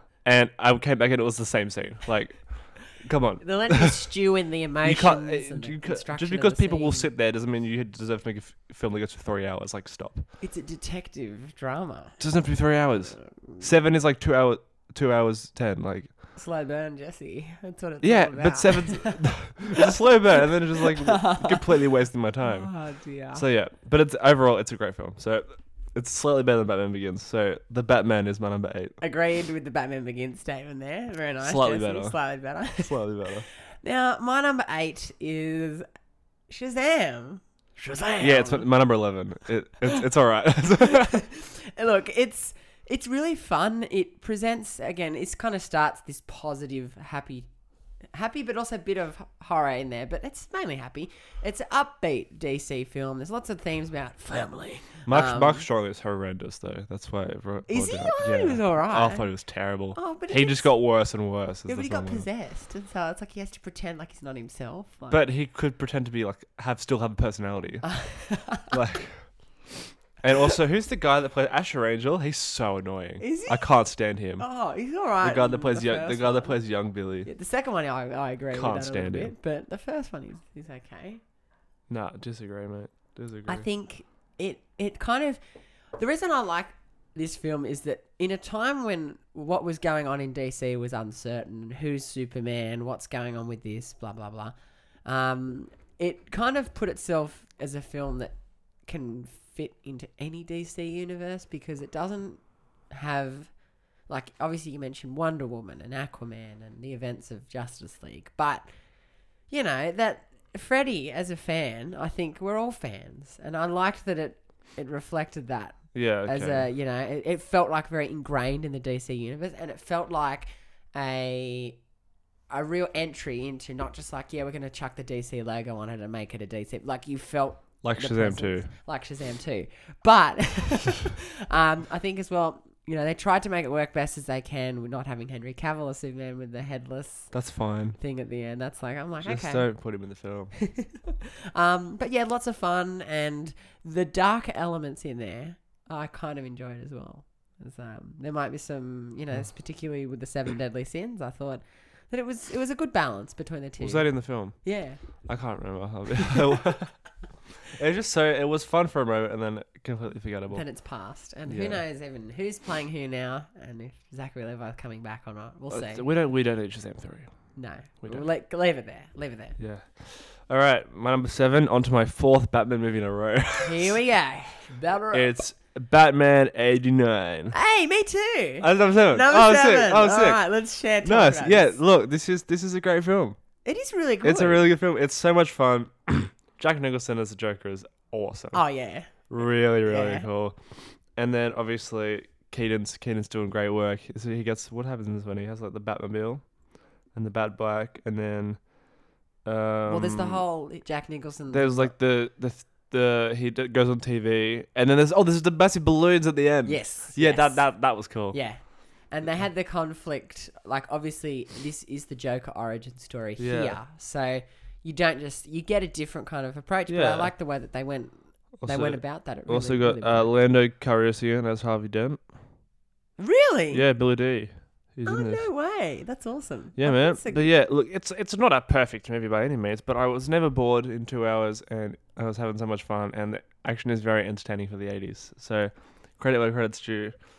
and I came back and it was the same scene. Like, come on, They're letting you stew in the you emotions. can't. eh, uh, and the you can't- construction just of because the people will scene. sit there doesn't mean you deserve to make a f- film that goes for three hours. Like, stop. It It's a detective drama. doesn't have to be three hours. Seven is like two hours. Two hours ten, like Slow burn, Jesse. That's what it's yeah, all about. but seven's it's a slow burn, and then it's just like w- completely wasting my time. Oh dear. So yeah, but it's overall it's a great film. So it's slightly better than Batman Begins. So the Batman is my number eight. Agreed with the Batman Begins statement there. Very nice. Slightly Jesse. better. Slightly better. Slightly better. now my number eight is Shazam. Shazam. Yeah, it's my, my number eleven. It, it's it's all right. look, it's it's really fun. It presents again. It's kind of starts this positive, happy, happy, but also a bit of horror in there. But it's mainly happy. It's an upbeat DC film. There's lots of themes about family. Mark Um, Mark Strong is horrendous though. That's why it wrote. Is he? wrote down. I thought he was all I right. thought it was terrible. Oh, but it he just is- got worse and worse. as Yeah, but the he got film went on. possessed, and so it's like he has to pretend like he's not himself. Like, But he could pretend to be like have still have a personality. like, and also who's the guy that plays Asher Angel? He's so annoying. Is he? I can't stand him. oh, he's all right. the guy that in plays young, the first guy that one. plays young Billy. Yeah, the second one, I, I agree with Can't that stand a little him. bit, but the first one is, is okay. Nah, disagree, mate. Disagree. I think it it kind of the reason I like this film is that in a time when what was going on in DC was uncertain, who's Superman, what's going on with this, blah blah blah. Um, it kind of put itself as a film that can fit into any DC universe because it doesn't have like obviously you mentioned Wonder Woman and Aquaman and the events of Justice League, but you know that Freddie as a fan, I think we're all fans, and I liked that it it reflected that Yeah. as a you know it, it felt like very ingrained in the DC universe, and it felt like a a real entry into not just like yeah we're gonna chuck the DC logo on it and make it a DC like you felt like the Shazam presence, too. Like Shazam 2. But um, I think as well, you know, they tried to make it work best as they can with not having Henry Cavill as Superman with the headless That's fine. thing at the end. That's like I'm like Just Oh, okay. don't put him in the film. Um, but yeah, lots of fun and the dark elements in there I kind of enjoyed as well. 'Cause, um, there might be some, you know, Hmm. s- particularly with the seven deadly sins. I thought that it was it was a good balance between the two. Was that in the film? yeah, I can't remember. it was just so it was fun for a moment and then completely forgettable. then it's past, and who Yeah. knows even who's playing who now, and if Zachary Levi's coming back or not. We'll Uh, see. we don't we don't need Shazam three. no, we we'll don't. let, leave it there. Leave it there. Yeah. All right, my number seven. On to my fourth Batman movie in a row. Here we go. Battle. it's Batman eighty nine. hey, me too. I was number seven. Number oh, seven. sick. Oh, All sick. right, let's share. top Nice. grabs. Yeah. Look, this is this is a great film. it is really good. It's a really good film. It's so much fun. Jack Nicholson as the Joker is awesome. Oh yeah. really, really yeah. cool. And then obviously Keaton's Keaton's doing great work. So he gets what happens is when he has like the Batmobile and the Batbike, and then um, well, there's the whole Jack Nicholson. there's like the the the he d- goes on TV, and then there's oh there's the massive balloons at the end. yes. Yeah, yes. that that that was cool. Yeah. And they had the conflict. Like, obviously, this is the Joker origin story Yeah. here. So you don't just you get a different kind of approach. But Yeah. I like the way that they went. Also, they went about that. It really, also got really uh, worked. Lando Calrissian as Harvey Dent. really. Yeah, Billy D. He's Oh in this. no way! That's awesome. Yeah, I think man. it's a- But yeah, look, it's it's not a perfect movie by any means, but I was never bored in two hours, and I was having so much fun, and the action is very entertaining for the '80s. So, credit where credit's due.